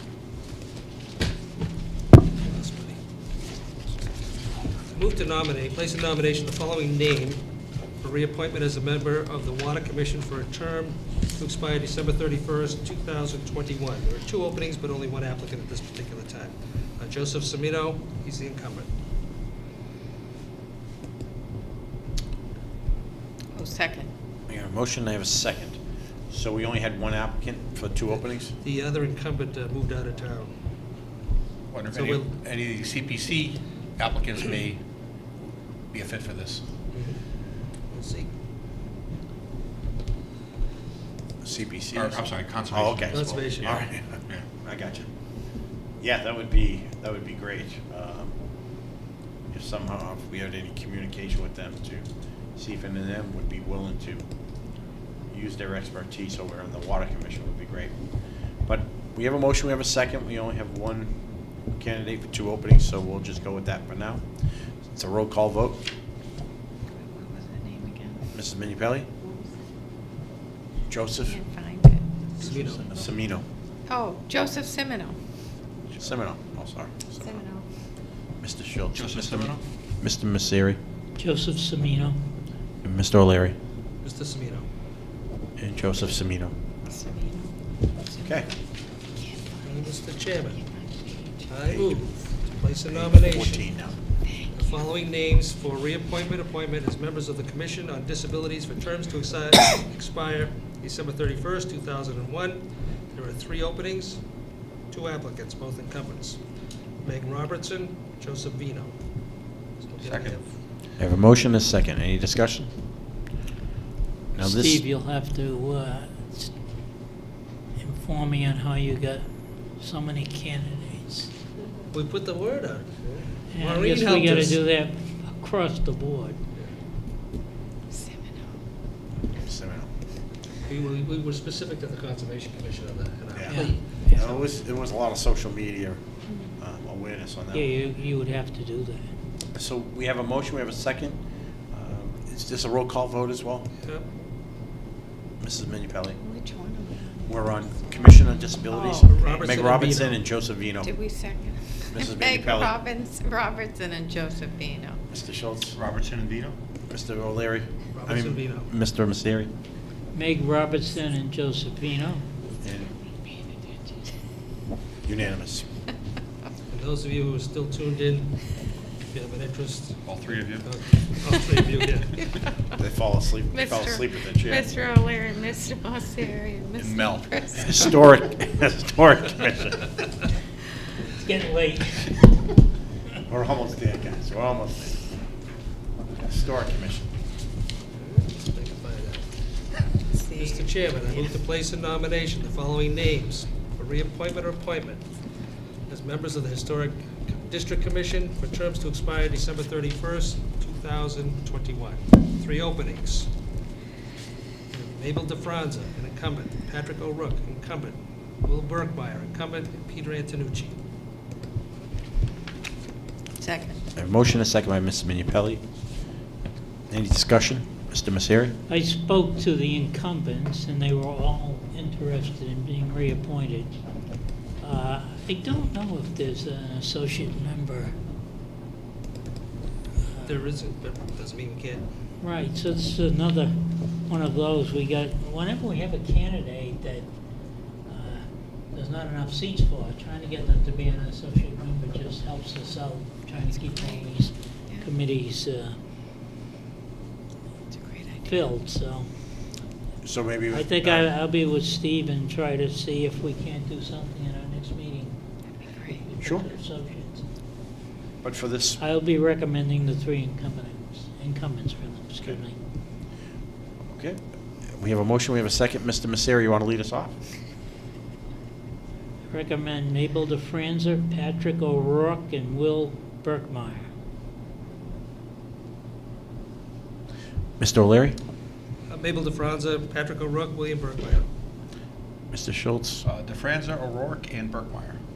Move to nominate, place in nomination the following name for reappointment as a member of the Water Commission for a term to expire December 31st, 2021. There are two openings, but only one applicant at this particular time. Uh, Joseph Semino, he's the incumbent. Oh, second. I have a motion, I have a second. So we only had one applicant for two openings? The other incumbent uh, moved out of town. Wonder if So any, we'll- any of the CPC applicants may be a fit for this. We'll see. CPC? Or, or I'm something? sorry, conservation. Oh, okay. Conservation. All right, Yeah. I got you. Yeah, that would be, that would be great. um, If somehow, if we had any communication with them to see if any of them would be willing to use their expertise over in the Water Commission would be great. But we have a motion, we have a second, we only have one candidate for two openings, so we'll just go with that for now. It's a roll call vote. What was that name again? Mrs. Minipelli? Joseph Can't find it. Semino. Semino. Oh, Joseph Semino. Semino, oh, sorry. Semino. Mr. Schultz. Joseph Mr. Semino? Mr. Messeri, Joseph Semino. and Mr. O'Leary, Mr. Semino. and Joseph Semino. Semino. Okay. Can't find- And Mr. Chairman, can't find the page. I move to place a nomination Fourteen now. The following names for reappointment, appointment as members of the Commission on Disabilities for terms to exi- expire December 31st, 2001. There are three openings, two applicants, both incumbents. Megan Robertson, Joseph Vino. So we Second. have- I have a motion and a second. Any discussion? Now this- Steve, you'll have to uh, s- inform me on how you got so many candidates. We put the word out. And I Maureen guess we helped gotta us. do that across the board. Semino. Semino. We were- we were specific to the Conservation Commission on that. and our Yeah. Yeah, plea. yeah. It was, it was a lot of social media um, awareness on that. Yeah, you, you would have to do that. So we have a motion, we have a second. Um, Is this a roll call vote as well? Yeah. Mrs. Minipelli? Which one of them? We're on Commission on Disabilities. Oh, Robertson Meg and Robinson Vino. and Joseph Vino. Did we second? Mrs. Meg Minipelli. Robbins, Robertson and Josephino. Mr. Schultz, Robertson and Vino? Mr. O'Leary. I mean, Robertson Vino. Mr. Messeri. Meg Robertson and Josephino. And Unanimous. And those of you who are still tuned in, if you have an interest, All three of you? uh, all three of you here. They fall asleep, they fell Mr. asleep at the chair. Mr. O'Leary, Mr. Osiri, and Mr. Mel. Preston. Historic, Historic Commission. It's getting late. We're almost there, guys, we're almost there. Historic Commission. They can find out. See. Mr. Chairman, I move to place in nomination the following names for reappointment or appointment as members of the Historic District Commission for terms to expire December 31st, 2021. Three openings. Mabel DeFranza, an incumbent, Patrick O'Rourke, incumbent, Will Burkmeyer, incumbent, and Peter Antonucci. Second. I have a motion, a second by Mrs. Minipelli. Any discussion? Mr. Messeri? I spoke to the incumbents, and they were all interested in being reappointed. Uh, I don't know if there's an associate member. Uh, There isn't, but doesn't mean we can't. Right, so it's another one of those, we got, whenever we have a candidate that uh, there's not enough seats for, trying to get them to be an associate member just helps us out, trying to keep all these Yeah. committees uh, It's a great idea. filled, so. So maybe. uh, I think I- I'll be with Steve and try to see if we can't do something at our next meeting. That'd be great. with the Sure. associates. But for this, I'll be recommending the three incumbents, incumbents for them, excuse me. okay, we have a motion, we have a second. Mr. Messeri, you want to lead us off? Recommend Mabel DeFranza, Patrick O'Rourke, and Will Burkmeyer. Mr. O'Leary? Uh, Mabel DeFranza, Patrick O'Rourke, William Burkmeyer. Mr. Schultz? Uh, DeFranza, O'Rourke, and Burkmeyer.